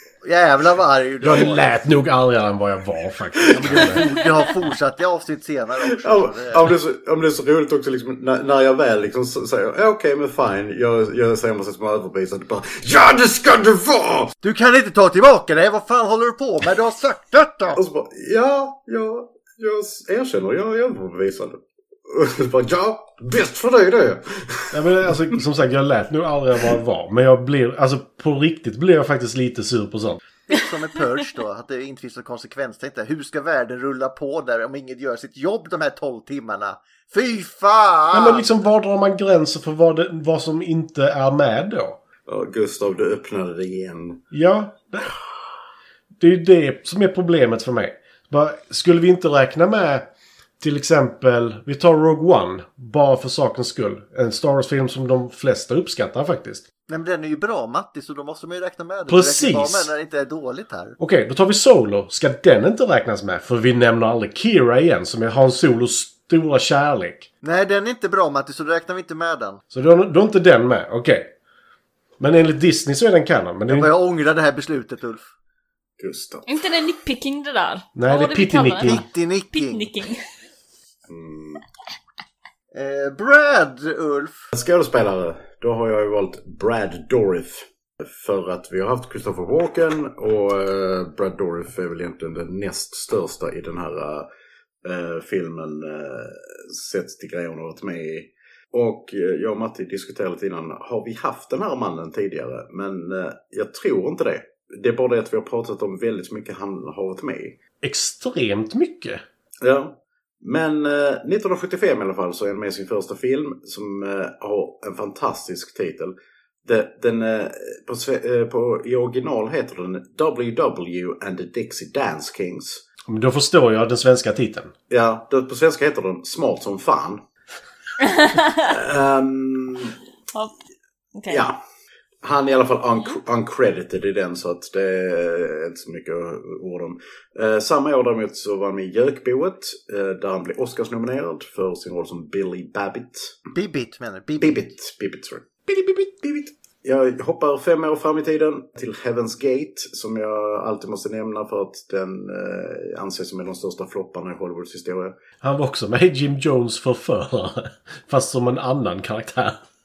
Jävlar vad arg du Jag har varit. lät nog argare än vad jag var faktiskt. Du har fortsatt i avsnitt senare också. Ja, så det- ja, men det, är så, ja, men det är så roligt också liksom, när, när jag väl liksom s- säger ja, okej men fine, jag, jag säger massa små överbevisande bara JA DET SKA DET VARA! Du kan inte ta tillbaka det! Vad fan håller du på med? Du har sagt detta! Och så bara ja, ja, jag s- erkänner, jag är överbevisande. Och så bara ja, bäst för dig det! Ja, men alltså, som sagt, jag lät nog aldrig vad jag var. Men jag blir, alltså på riktigt blir jag faktiskt lite sur på sånt. Som med Purge då, att det inte finns någon konsekvens. Tänk dig, hur ska världen rulla på där om ingen gör sitt jobb de här 12 timmarna? Fy fan! Nej, men liksom var drar man gränser för vad, det, vad som inte är med då? Ja, Gustav du öppnade det igen. Ja, det, det är ju det som är problemet för mig. Bara, skulle vi inte räkna med till exempel, vi tar Rogue One, bara för sakens skull. En Star Wars-film som de flesta uppskattar faktiskt. Nej, men den är ju bra Matti, så då måste man ju räkna med det. Precis. Det räcker bara med när det inte är dåligt här. Okej, då tar vi Solo. Ska den inte räknas med? För vi nämner aldrig Kira igen, som är Hans Solos stora kärlek. Nej, den är inte bra Matti, så då räknar vi inte med den. Så då, då är inte den med, okej. Men enligt Disney så är den kanon. Men det är, Men jag ångrar det här beslutet Ulf. Gustav. Inte det nickpicking det där? nej, Vad det var är vi kallade pittinicking. Pitti-nicking. Pitnicking. Mm. Eh, Brad, Ulf. Skådespelare, då har jag ju valt Brad Dourif. För att vi har haft Christopher Walken och eh, Brad Dourif är väl egentligen den näst största i den här eh, filmen eh, sett till grejer han har varit med i. Och eh, jag och Matti diskuterade lite innan, har vi haft den här mannen tidigare? Men eh, jag tror inte det. Det är bara det att vi har pratat om väldigt mycket han har varit med i. Extremt mycket. Ja. Men eh, 1975 i alla fall så är han med i sin första film som eh, har en fantastisk titel. De, den, eh, på, sve- eh, på, I original heter den WW and the Dixie Dance Kings. Men då förstår jag den svenska titeln. Ja, det- på svenska heter den Smart som fan. Ehm, Hopp. Okej. ja. Han är i alla fall unc- uncredited i den så att det är inte så mycket att orda om. Eh, samma år däremot så var han med i Jökboet eh, där han blev Oscarsnominerad för sin roll som Billy Babbitt. Bibit menar du? Bibit. Bibbit, Bibbit sorry. Bibbit, Bibbit, Bibbit. Jag hoppar fem år fram i tiden till Heaven's Gate som jag alltid måste nämna för att den eh, anses som en av de största flopparna i Hollywoods historia. Han var också med i Jim Jones förförare. Fast som en annan karaktär.